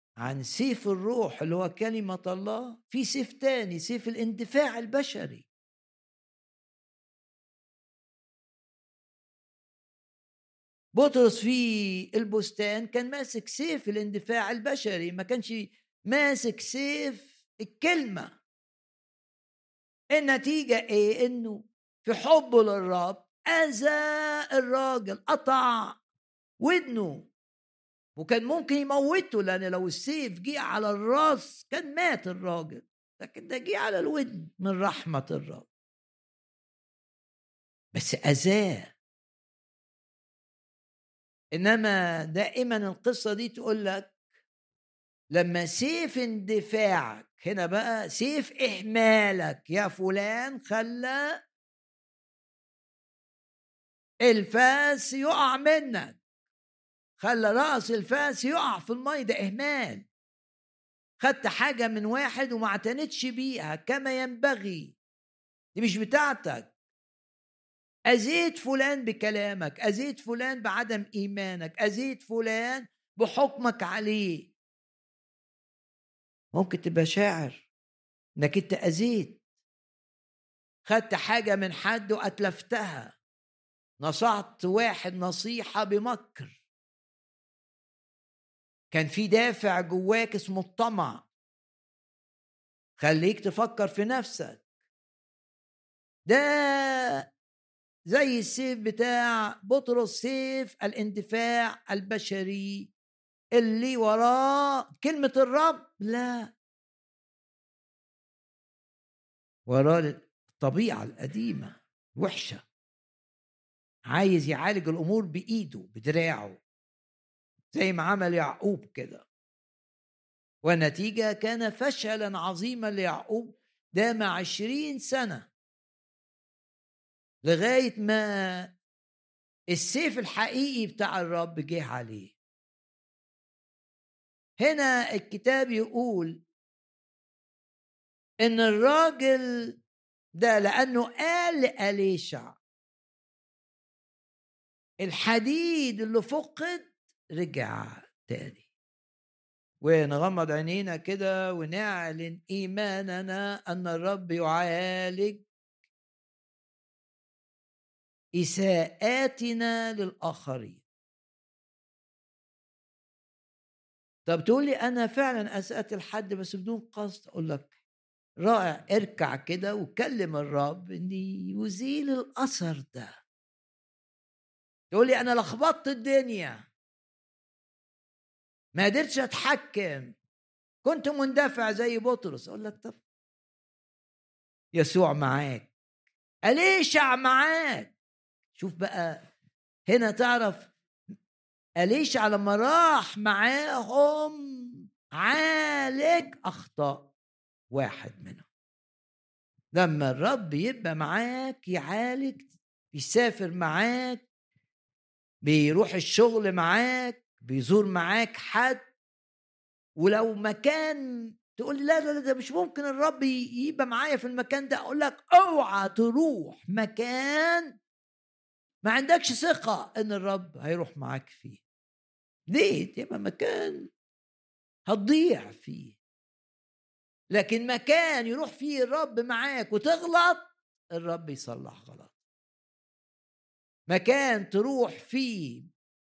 عن سيف الروح اللي هو كلمة الله في سيف تاني سيف الاندفاع البشري. بطرس في البستان كان ماسك سيف الاندفاع البشري ما كانش ماسك سيف الكلمة. النتيجة إيه؟ إنه في حبه للرب أذى الراجل قطع ودنه. وكان ممكن يموته لأن لو السيف جه على الراس كان مات الراجل لكن ده جه على الودن من رحمة الرب. بس أذاه. إنما دائما القصة دي تقول لك لما سيف اندفاعك هنا بقى سيف إهمالك يا فلان خلى الفاس يقع منك. خلى رأس الفأس يقع في المي ده إهمال. خدت حاجة من واحد وما اعتنتش بيها كما ينبغي. دي مش بتاعتك. أزيد فلان بكلامك أزيد فلان بعدم إيمانك أزيد فلان بحكمك عليه. ممكن تبقى شاعر إنك أنت أزيد. خدت حاجة من حد وأتلفتها. نصحت واحد نصيحة بمكر. كان في دافع جواك اسمه الطمع. خليك تفكر في نفسك. ده زي السيف بتاع بطرس سيف الاندفاع البشري. اللي وراه كلمة الرب لا. وراه الطبيعة القديمة وحشة. عايز يعالج الأمور بإيده بدراعه. زي ما عمل يعقوب كده. والنتيجة كان فشلا عظيما ليعقوب دام عشرين سنة. لغاية ما السيف الحقيقي بتاع الرب جه عليه. هنا الكتاب يقول إن الراجل ده لأنه قال لأليشع الحديد اللي فقد رجع تاني. ونغمض عينينا كده ونعلن إيماننا أن الرب يعالج إساءاتنا للآخرين. طب تقول لي أنا فعلا أسأت الحد بس بدون قصد؟ أقول لك رائع اركع كده وكلم الرب ان يزيل الأثر ده. تقول لي أنا لخبطت الدنيا. ما قدرتش أتحكم. كنت مندفع زي بطرس. أقول لك طب يسوع معاك. أليشع معاك؟ شوف بقى هنا تعرف أليشع لما راح معاهم؟ عالج أخطاء واحد منهم. لما الرب يبقى معاك يعالج يسافر معاك بيروح الشغل معاك بيزور معاك حد ولو مكان تقول لا لا ده مش ممكن الرب يبقى معايا في المكان ده أقول لك أوعى تروح مكان ما عندكش ثقة إن الرب هيروح معاك فيه. ليه؟ يبقى مكان هتضيع فيه. لكن مكان يروح فيه الرب معاك وتغلط الرب يصلح غلط. مكان تروح فيه